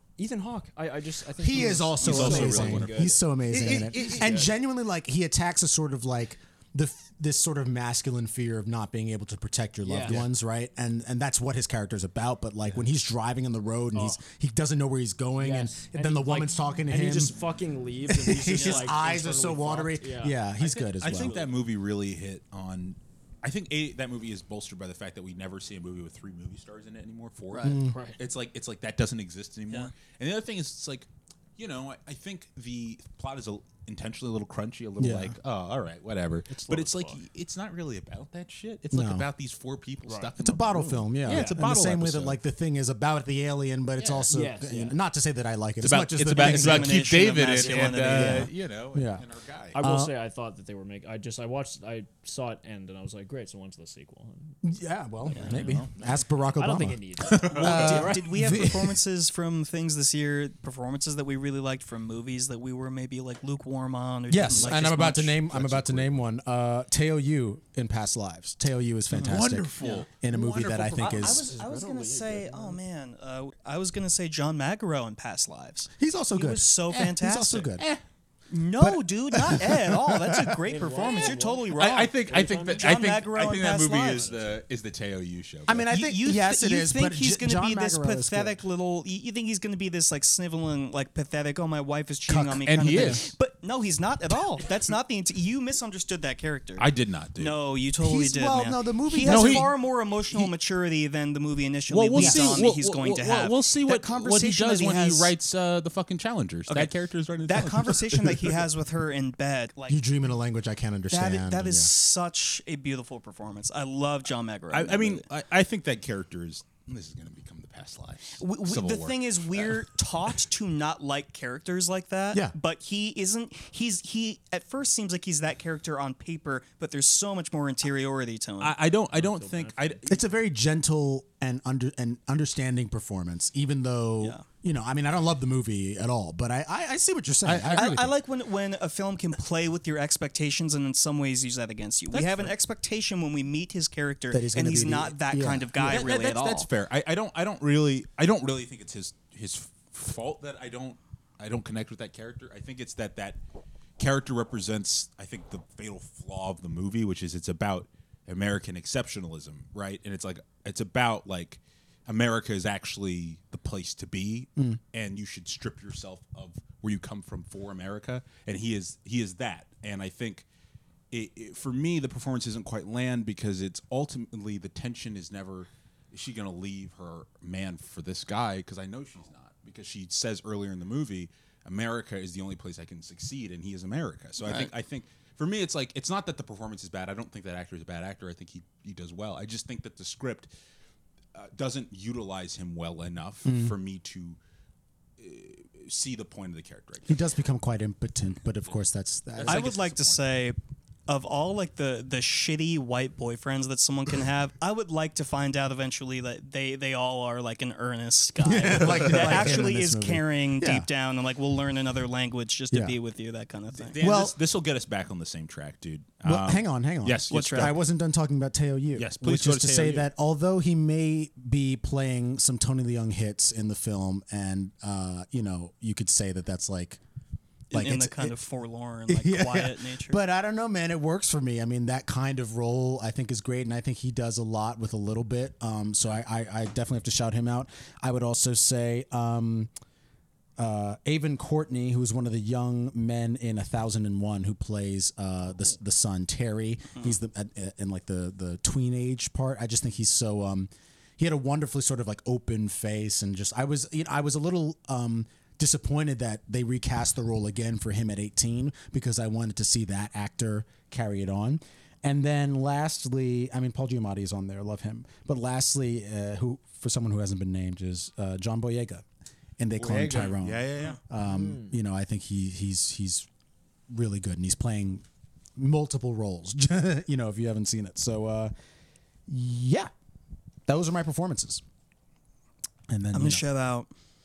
Ethan Hawke. I, I just I think He is also also really amazing. wonderful. he's so amazing It- in it- it, it- and genuinely like he attacks a sort of like the f- this sort of masculine fear of not being able to protect your loved Yeah. ones, right? And and that's what his character's about. But like when he's driving on the road and he's he doesn't know where he's going, Yes. and, then he, the woman's like, talking to and him. he just fucking leaves. And he's just, his like, eyes are so internally watery. fucked. Yeah. he's good as I well. think that movie really hit on. I think a, that movie is bolstered by the fact that we never see a movie with three movie stars in it anymore. Four, Right. It's like it's like that doesn't exist anymore. And the other thing is, it's like, you know, I, I think the plot is a, intentionally a little crunchy, a little Yeah. like, oh, all right, whatever. It's but low it's as like fuck. it's not really about that shit. It's like No. about these four people stuck. It's a in bottle room. film, yeah. yeah. It's a In bottle. the same way that episode. like the thing is about the alien, but it's Yeah. also Yes, yeah. not to say that I like it. it's as about much as it's the about big it's about thing. Keith examination of David and, and uh, masculinity. you know Yeah. and our guy. I will Uh, say I thought that they were making. I just I watched I saw it end and I was like, great. So when's the sequel? Yeah, well, maybe ask Barack Obama. I don't think it needs. did, It. did we have performances from things this year? Performances that we really liked from movies that we were maybe like lukewarm on? Or Yes, didn't like and as I'm about to much? name. I'm about to name one. Uh, Teo Yu in Past Lives. Teo Yu is fantastic. Wonderful. in a movie that I Wonderful. think I is. was, I was gonna say, oh man, uh, I was gonna say John McEnroe in Past Lives. he's also He good. was so Eh, fantastic. He's also good. No, dude, not at all. That's a great performance. You're totally wrong. I, I think I think that I John think, McEnroe I in think that Past movie Lives. is the is the Teo Yu show. I mean, I You- think you, th- yes, it you is. think but he's J- gonna John be this McEnroe is good. pathetic little? You, you think he's gonna be this like sniveling, like pathetic? Oh, my wife is cheating Cuck. on me. And kind he of thing. is. But no, he's not at all. That's not the. Int- you misunderstood that character. I did not do. No, you totally He's- did. well, man. no, the movie He does- has No, he- far more emotional maturity than the movie initially leads on that he's going to have. We'll see That what, what he conversation does that when has- he writes uh, the fucking challengers. Okay. That character is writing the That Challengers. conversation that he has with her in bed, like You dream in a language I can't that, understand. i- that and is yeah. such a beautiful performance. I love John McEnroe. in I, that I mean, movie. I, I think that character is. This is going to become the past life. We- we- Civil the War. thing is, we're taught to not like characters like that. Yeah. But he isn't. He's he at first seems like he's that character on paper, but there's so much more interiority to him. I, I don't. I don't think. I, It's a very gentle and under and understanding performance, even though you know. I mean, I don't love the movie at all, but I I, I see what you're saying. I, agree I, with I you. like when, when a film can play with your expectations and in some ways use that against you. we have an expectation when we meet his character, That he's and gonna he's be the- not that yeah. kind of guy that- really that's, at all. That's fair. I, I don't. I don't really. I don't really think it's his his fault that I don't. I don't connect with that character. I think it's that that character represents. I think the fatal flaw of the movie, which is it's about American exceptionalism, right? And it's like it's about like America is actually the place to be, and you should strip yourself of where you come from for America. And he is he is that. And I think it, it, for me, the performance isn't quite land because it's ultimately the tension is never is she going to leave her man for this guy? Because I know she's not. Because she says earlier in the movie, America is the only place I can succeed, and he is America. So I think I think for me, it's like it's not that the performance is bad. I don't think that actor is a bad actor. I think he he does well. I just think that the script uh, doesn't utilize him well enough Mm-hmm. for me to uh, see the point of the character. he does become quite impotent, but of course that's that. I think would it's like to say, of all like the the shitty white boyfriends that someone can have, I would like to find out eventually that they they all are like an earnest guy Like- that like him in actually this is movie. caring Yeah. deep down and like we'll learn another language just Yeah. to be with you, that kind of thing. Dan, Well- well, this will get us back on the same track, dude. Well, Um, hang on, hang on. Yes, What yes, track? go. I wasn't done talking about Teo Yu. Yes, please which go is to to Teo say Yu. that although he may be playing some Tony Leung hits in the film, and uh, you know, you could say that that's like, like in it's- the kind of forlorn, it- like yeah, quiet nature. But I don't know, man. It works for me. I mean, that kind of role I think is great, and I think he does a lot with a little bit. Um, so I, I, I definitely have to shout him out. I would also say. Um, uh, Avon Courtney, who's one of the young men in A Thousand and One, who plays uh, the the son Terry. He's the at- at- in like the the tween age part. I just think he's so. Um, he had a wonderfully sort of like open face and just. I was you know I was a little um, disappointed that they recast the role again for him at 18 because I wanted to see that actor carry it on. And then lastly, I mean, Paul Giamatti is on there. Love him. But lastly, uh, who for someone who hasn't been named is uh, John Boyega. And they call him Tyrone. uh, Yeah, yeah, yeah. Um, Hmm. You know, I think he he's he's really good, and he's playing multiple roles. you know, if you haven't seen it, so uh, yeah, those are my performances. And then you I'm know, gonna shout out